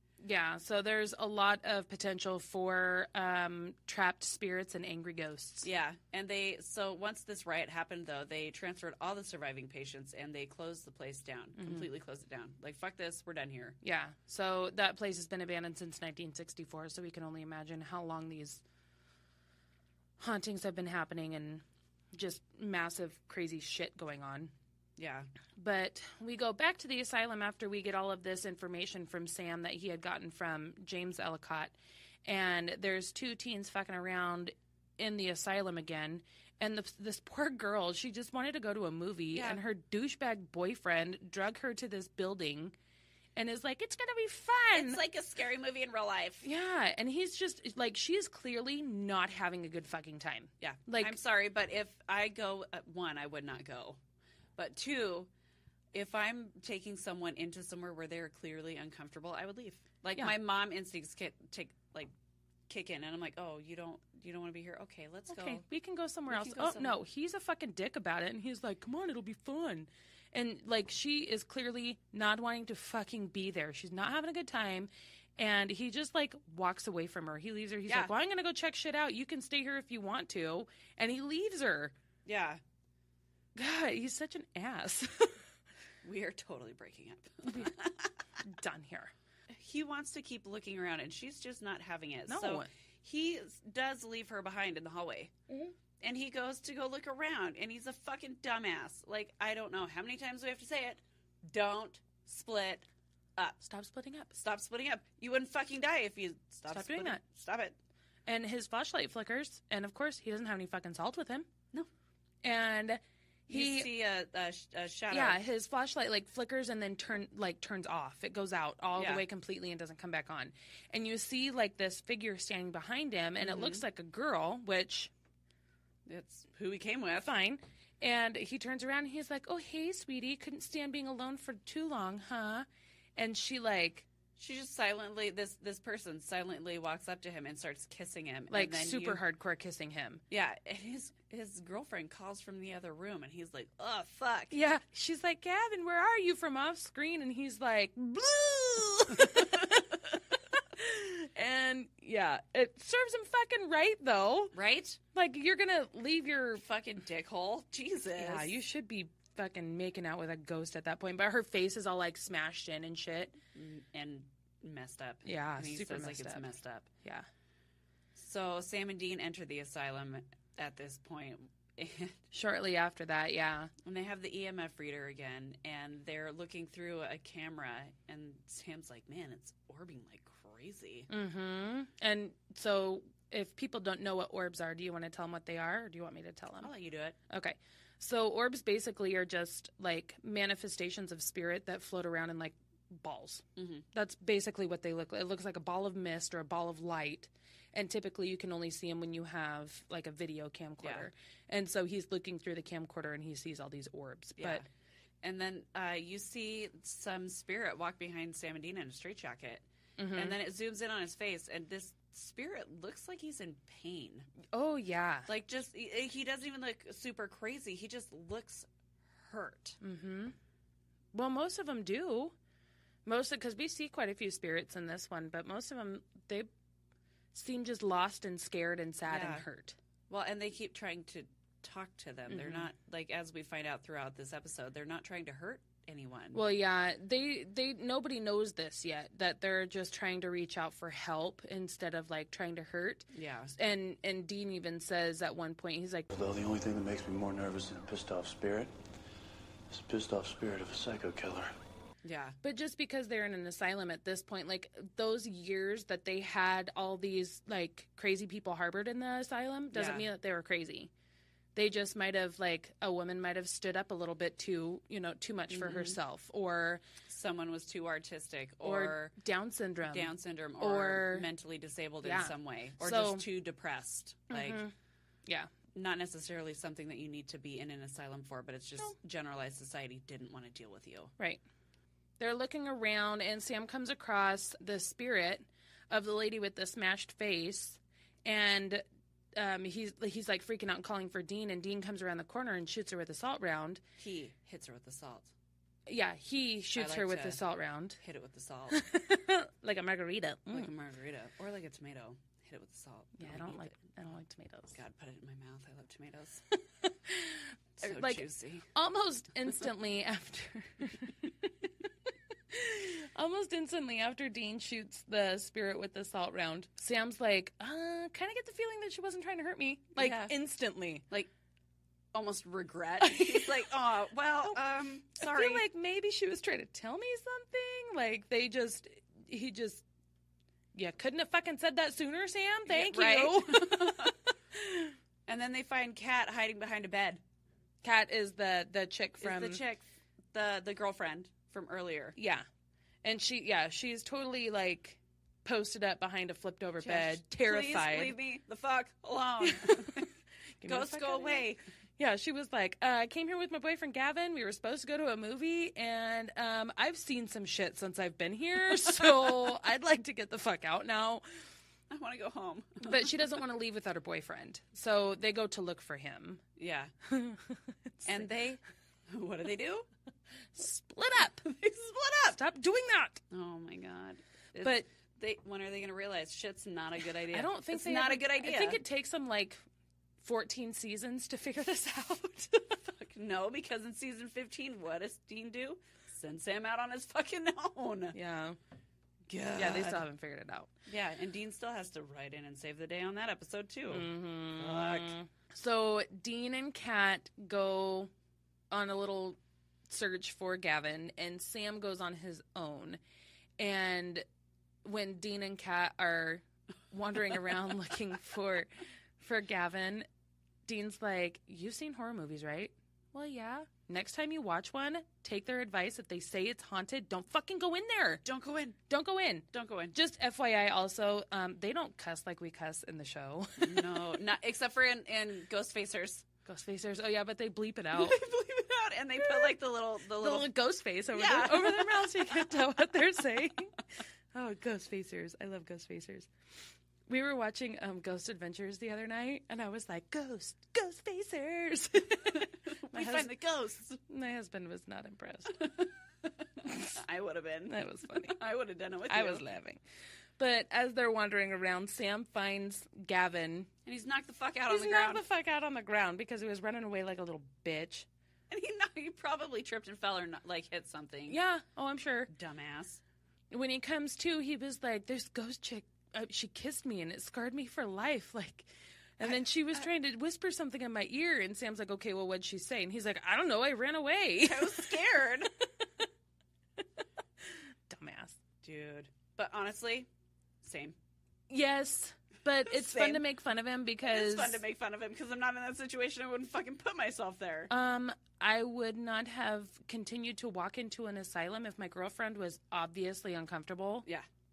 Yeah, so there's a lot of potential for um, trapped spirits and angry ghosts. Yeah, and they so once this riot happened, though, they transferred all the surviving patients and they closed the place down, completely closed it down. Like fuck this, we're done here. Yeah, so that place has been abandoned since 1964, so we can only imagine how long these hauntings have been happening and just massive, crazy shit going on. Yeah, But we go back to the asylum after we get all of this information from Sam that he had gotten from James Ellicott. And there's two teens fucking around in the asylum again. And the, this poor girl, she just wanted to go to a movie, Yeah. and her douchebag boyfriend drug her to this building and is like, "It's gonna be fun." It's like a scary movie in real life. yeah, and he's just like, she is clearly not having a good fucking time. Yeah. Like- I'm sorry, but if I go, uh, one, I would not go. But two, if I'm taking someone into somewhere where they're clearly uncomfortable, I would leave. Like Yeah. my mom instincts kick, take like kick in, and I'm like, oh, you don't, you don't want to be here? Okay, let's Okay, go. Okay, we can go somewhere We else. go oh somewhere. no, he's a fucking dick about it, and he's like, "Come on, it'll be fun." And like, she is clearly not wanting to fucking be there. She's not having a good time, and he just like walks away from her. He leaves her. He's Yeah. like, "Well, I'm gonna go check shit out. You can stay here if you want to," and he leaves her. Yeah, God, he's such an ass. we are totally breaking up. Done here. he wants to keep looking around, and she's just not having it. No. So he does leave her behind in the hallway. Mm-hmm. And he goes to go look around, and he's a fucking dumbass. Like, I don't know how many times we have to say it. Don't split up. Stop splitting up. Stop splitting up. You wouldn't fucking die if you stop, Stop doing that. Stop it. And his flashlight flickers, and of course, he doesn't have any fucking salt with him. No. And He he see a, a, a shadow. Yeah, his flashlight like flickers and then turn like turns off. It goes out all Yeah. the way completely and doesn't come back on. And you see like this figure standing behind him, and Mm-hmm. it looks like a girl, which It's who he came with. fine. And he turns around and he's like, "Oh hey, sweetie, couldn't stand being alone for too long, huh?" And she like She just silently, this this person silently walks up to him and starts kissing him. like and then super you- hardcore kissing him. Yeah, and his his girlfriend calls from the other room, and he's like, "Oh fuck." Yeah, she's like, "Gavin, where are you?" from off screen, and he's like, "Blue." and yeah, it serves him fucking right though. Right? Like you're gonna leave your Fucking dickhole. Jesus. yeah, you should be fucking making out with a ghost at that point. But her face is all like smashed in and shit. and messed up. Yeah, and he super says like messed it's up. messed up. Yeah, So Sam and Dean enter the asylum at this point, point. shortly after that, yeah, And they have the EMF reader again, and they're looking through a camera, and Sam's like, "Man, it's orbing like crazy." mm-hmm. And so, if people don't know what orbs are, do you want to tell them what they are, or do you want me to tell them? I'll let you do it. Okay. So orbs basically are just like manifestations of spirit that float around in like balls. Mhm. That's basically what they look like. It looks like a ball of mist or a ball of light. And typically you can only see them when you have like a video camcorder. And so he's looking through the camcorder and he sees all these orbs. Yeah. But And then uh, you see some spirit walk behind Sam and Dean in a straitjacket, Mm-hmm. and then it zooms in on his face, and this spirit looks like he's in pain. oh yeah. Like just he, doesn't even look super crazy. He just looks hurt. Mhm. Well, most of them do. Most because we see quite a few spirits in this one, but most of them they seem just lost and scared and sad and hurt. Well, and they keep trying to talk to them. They're Mm-hmm. not like as we find out throughout this episode, they're not trying to hurt anyone. Well, yeah, they they nobody knows this yet that they're just trying to reach out for help instead of like trying to hurt. yeah. And and Dean even says at one point he's like, Although the only thing that makes me more nervous than a pissed off spirit is the pissed off spirit of a psycho killer. Yeah. but just because they're in an asylum at this point, like those years that they had all these like crazy people harbored in the asylum doesn't Yeah. mean that they were crazy. They just might have like a woman might have stood up a little bit too, you know, too much for mm-hmm. herself, or Someone was too artistic or, or, Down syndrome, Down syndrome or, or- mentally disabled Yeah. in some way or So- just too depressed. Like mm-hmm. yeah. not necessarily something that you need to be in an asylum for, but it's just generalized society didn't want to deal with you. Right. They're looking around, and Sam comes across the spirit of the lady with the smashed face, and um, he's he's like freaking out and calling for Dean, and Dean comes around the corner and shoots her with a salt round. He hits her with the salt. Yeah, he shoots like her with the salt round, Hit it with the salt. like a margarita. Mm. like a margarita. Or like a tomato. Hit it with the salt. yeah, I don't like it. I don't like tomatoes. God, put it in my mouth. I love tomatoes. so Like- juicy. Almost instantly after. Almost instantly after Dean shoots the spirit with the salt round, Sam's like, uh, kind of get the feeling that she wasn't trying to hurt me. Like, Yeah. instantly. Like almost regret. He's like, oh well, um, sorry. I feel like maybe she was trying to tell me something. Like, they just, he just, yeah, couldn't have fucking said that sooner, Sam. Thank right? you. and then they find Kat hiding behind a bed. Kat is the the chick from Is the chick, the the girlfriend from earlier. Yeah. And she, yeah, she's totally like posted up behind a flipped over bed, terrified. Please leave me the fuck alone. Ghosts go away. Yeah, she was like, uh, I came here with my boyfriend Gavin. We were supposed to go to a movie, and um, I've seen some shit since I've been here, so I'd like to get the fuck out now. I want to go home. But she doesn't want to leave without her boyfriend, so they go to look for him. Yeah. and they, what do they do? Split up. They split up. Stop doing that. Oh my god. It's- But they, when are they going to realize shit's not a good idea? I don't think it's not ever- a good idea. I think it takes them like 14 seasons to figure this out. Fuck no, because in season 15, what does Dean do? Send Sam out on his fucking own. yeah. God. Yeah, they still haven't figured it out. Yeah, and Dean still has to write in and save the day on that episode too. Mm-hmm. Fuck. So Dean and Kat go on a little search for Gavin, and Sam goes on his own. And when Dean and Kat are wandering around looking for for Gavin, Dean's like, "You've seen horror movies, right?" Well, yeah. Next time you watch one, take their advice. If they say it's haunted, don't fucking go in there. Don't go in. Don't go in. Don't go in. Just FYI, also, um, they don't cuss like we cuss in the show. no, not except for in, in Ghostfacers. Ghostfacers. Oh yeah, but they bleep it They out. bleep it out, and they put like the little the the little. little ghost face over Yeah. their, over their mouth so you can't tell what they're saying. Oh, ghost facers. I love ghost facers. We were watching um, Ghost Adventures the other night, and I was like, Ghost, Ghost Facers. my, we hus- find the ghosts. my husband was not impressed. I would have been. That was funny. I would have done it with I you. was laughing. But as they're wandering around, Sam finds Gavin. and he's knocked the fuck out He's on the knocked ground. the fuck out on the ground because he was running away like a little bitch. and he he probably tripped and fell or not, like hit something. Yeah. Oh, I'm sure. Dumbass. when he comes to, he was like, "There's ghost chick. Uh, she kissed me, and it scarred me for life." Like, and then she was trying to whisper something in my ear, and Sam's like, "Okay, well, what'd she say?" And he's like, "I don't know. I ran away." I was scared. Dumbass. Dude. But honestly, same. Yes, but it's fun to make fun of him because It's fun to make fun of him because I'm not in that situation. I wouldn't fucking put myself there. Um, I would not have continued to walk into an asylum if my girlfriend was obviously uncomfortable. yeah.